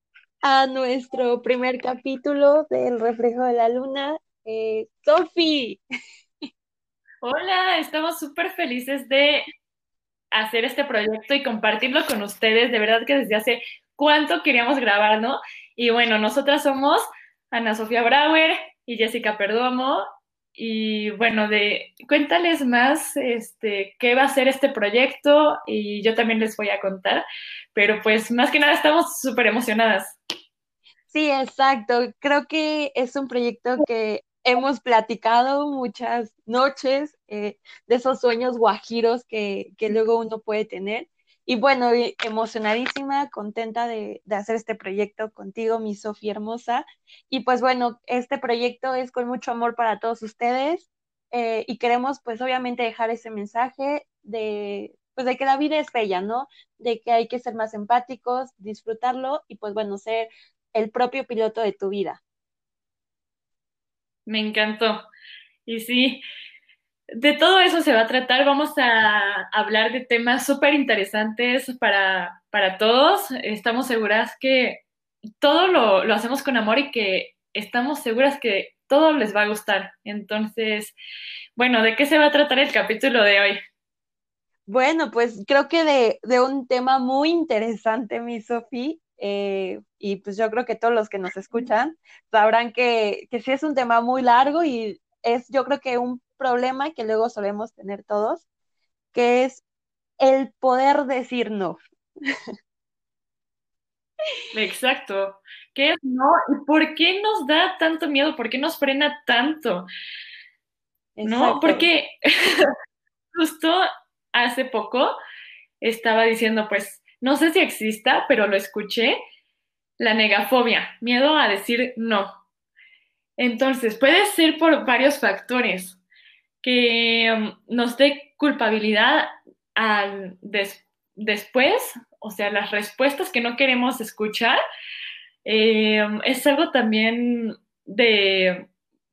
a nuestro primer capítulo del Reflejo de la Luna. Eh, Sofi. Hola, estamos súper felices de hacer este proyecto y compartirlo con ustedes. De verdad que desde hace cuánto queríamos grabar, ¿no? Y bueno, nosotras somos Ana Sofía Brauer y Jessica Perdomo y bueno, de cuéntales más este, qué va a ser este proyecto y yo también les voy a contar, pero pues más que nada estamos súper emocionadas. Sí, exacto. Creo que es un proyecto que hemos platicado muchas noches, eh, de esos sueños guajiros que, que luego uno puede tener. Y bueno, emocionadísima, contenta de, hacer este proyecto contigo, mi Sofía hermosa. Y pues bueno, este proyecto es con mucho amor para todos ustedes eh, y queremos pues obviamente dejar ese mensaje de pues de que la vida es bella, ¿no? De que hay que ser más empáticos, disfrutarlo y pues bueno, ser el propio piloto de tu vida. Me encantó. Y sí, de todo eso se va a tratar. Vamos a hablar de temas súper interesantes para, todos. Estamos seguras que todo lo, lo, hacemos con amor y que estamos seguras que todo les va a gustar. Entonces, bueno, ¿de qué se va a tratar el capítulo de hoy? Bueno, pues creo que de, un tema muy interesante, mi Sofía. Eh, y pues yo creo que todos los que nos escuchan sabrán que, que sí es un tema muy largo y es yo creo que un problema que luego solemos tener todos, que es el poder decir no. Exacto. ¿Qué es no? ¿Y por qué nos da tanto miedo? ¿Por qué nos frena tanto? No, porque justo hace poco estaba diciendo, pues, no sé si exista, pero lo escuché, la negafobia, miedo a decir no. Entonces, puede ser por varios factores que um, nos dé culpabilidad al después, o sea, las respuestas que no queremos escuchar, eh, um, es algo también de